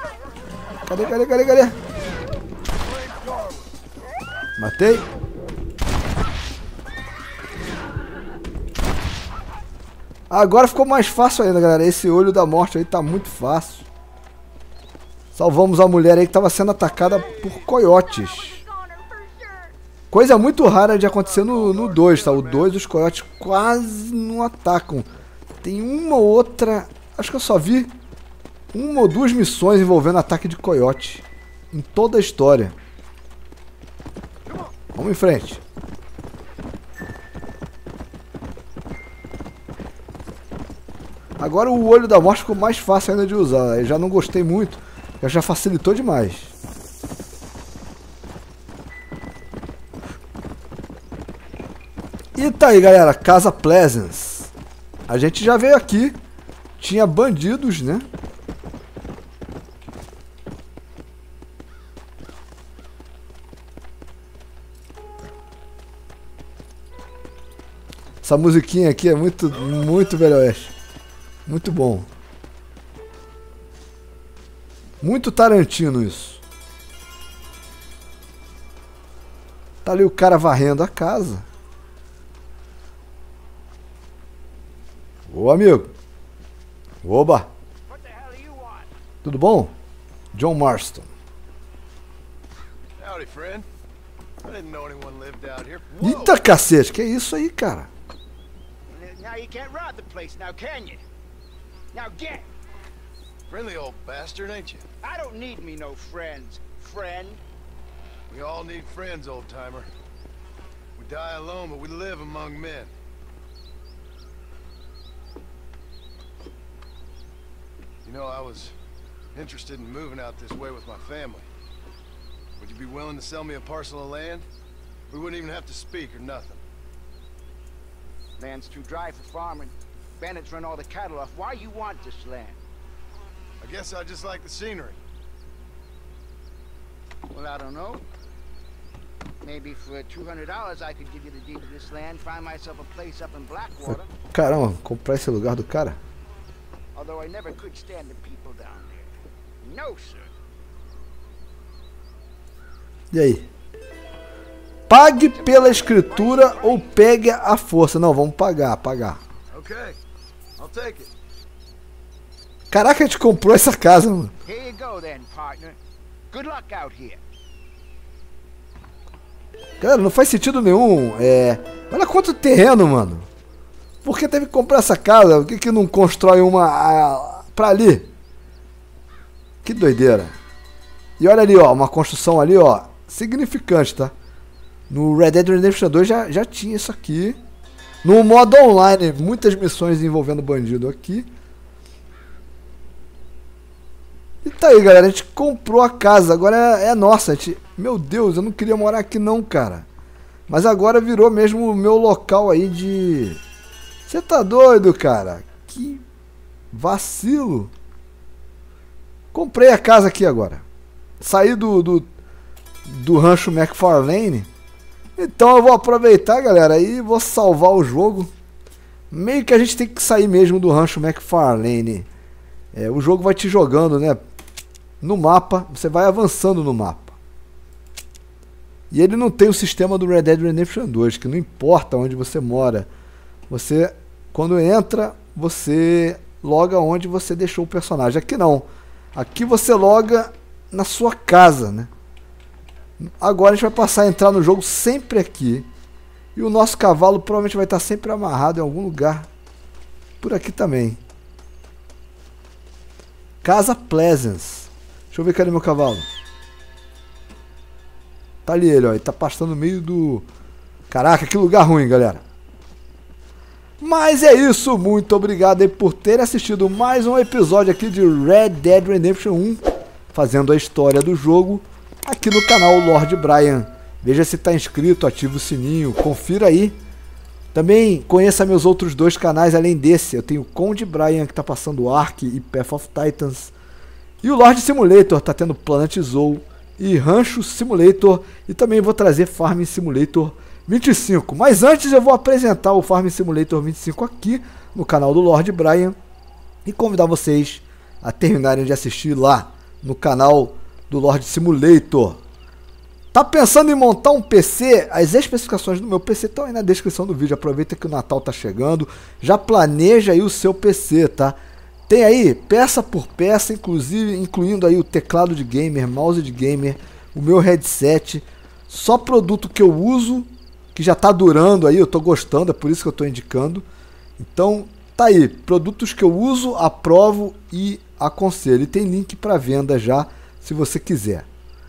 Cadê, cadê, cadê, cadê? Matei. Agora ficou mais fácil ainda, galera. Esse olho da morte aí tá muito fácil. Salvamos a mulher aí que estava sendo atacada por coiotes. Coisa muito rara de acontecer no 2, tá? O 2 os coiotes quase não atacam. Tem uma ou outra. Acho que eu só vi uma ou duas missões envolvendo ataque de coiote. Em toda a história. Vamos em frente. Agora o olho da morte ficou mais fácil ainda de usar. Eu já não gostei muito. Já facilitou demais. E tá aí, galera. Casa Pleasance. A gente já veio aqui. Tinha bandidos, né? Essa musiquinha aqui é muito, muito velho oeste. Muito bom. Muito Tarantino isso. Tá ali o cara varrendo a casa. Ô amigo. Oba. Tudo bom? John Marston. Howdy, friend. I didn't know anyone lived out here. Eita cacete, que é isso aí, cara? Now you can't rob the place now, can you? Now get! Friendly old bastard, ain't you? I don't need me no friends, friend. We all need friends, old timer. We die alone, but we live among men. You know, I was interested in moving out this way with my family. Would you be willing to sell me a parcel of land? We wouldn't even have to speak or nothing. Land's too dry for farming. Bandits run all the cattle off. Why you want this land? I guess I just like the scenery. Well, I don't know. Maybe for $200 I could give you the deed to this land, find myself a place up in Blackwater. Caramba, comprar esse lugar do cara? Although I never could stand the people down there. No, sir. E aí? Pague pela escritura ou pegue a força. Não, vamos pagar, pagar. Okay, I'll take it. Caraca, a gente comprou essa casa, mano. Here you go then, partner. Good luck out here. Galera, não faz sentido nenhum. É... Olha quanto terreno, mano. Por que teve que comprar essa casa? Por que, que não constrói uma a... pra ali? Que doideira. E olha ali, ó, uma construção ali, ó, significante, tá? No Red Dead Redemption 2 já, já tinha isso aqui. No modo online, muitas missões envolvendo bandido aqui. E tá aí, galera. A gente comprou a casa. Agora é, é nossa. Gente... Meu Deus, eu não queria morar aqui não, cara. Mas agora virou mesmo o meu local aí de... Você tá doido, cara? Que vacilo. Comprei a casa aqui agora. Saí do, do, do rancho McFarlane. Então eu vou aproveitar, galera, e vou salvar o jogo. Meio que a gente tem que sair mesmo do rancho McFarlane. É, o jogo vai te jogando, né? No mapa, você vai avançando no mapa. E ele não tem o sistema do Red Dead Redemption 2, que não importa onde você mora. Você, quando entra, você loga onde você deixou o personagem. Aqui não. Aqui você loga na sua casa, né? Agora a gente vai passar a entrar no jogo sempre aqui. E o nosso cavalo provavelmente vai estar sempre amarrado em algum lugar. Por aqui também. Casa Pleasance. Deixa eu ver cadê meu cavalo. Tá ali ele, ó. Ele tá pastando no meio do... Caraca, que lugar ruim, galera. Mas é isso. Muito obrigado aí por ter assistido mais um episódio aqui de Red Dead Redemption 1. Fazendo a história do jogo aqui no canal Lord Brian. Veja se está inscrito, ativa o sininho, confira aí. Também conheça meus outros dois canais além desse. Eu tenho o Conde Brian que está passando Ark e Path of Titans. E o Lord Simulator está tendo Planet Zoo e Rancho Simulator. E também vou trazer Farm Simulator 25. Mas antes eu vou apresentar o Farm Simulator 25 aqui no canal do Lord Brian. E convidar vocês a terminarem de assistir lá no canal do Lord Simulator. Tá pensando em montar um PC? As especificações do meu PC estão aí na descrição do vídeo. Aproveita que o Natal tá chegando, já planeja aí o seu PC, tá? Tem aí peça por peça, inclusive incluindo aí o teclado de gamer, mouse de gamer, o meu headset, só produto que eu uso, que já está durando aí, eu estou gostando, é por isso que eu estou indicando. Então, tá aí, produtos que eu uso, aprovo e aconselho. E tem link para venda já, se você quiser.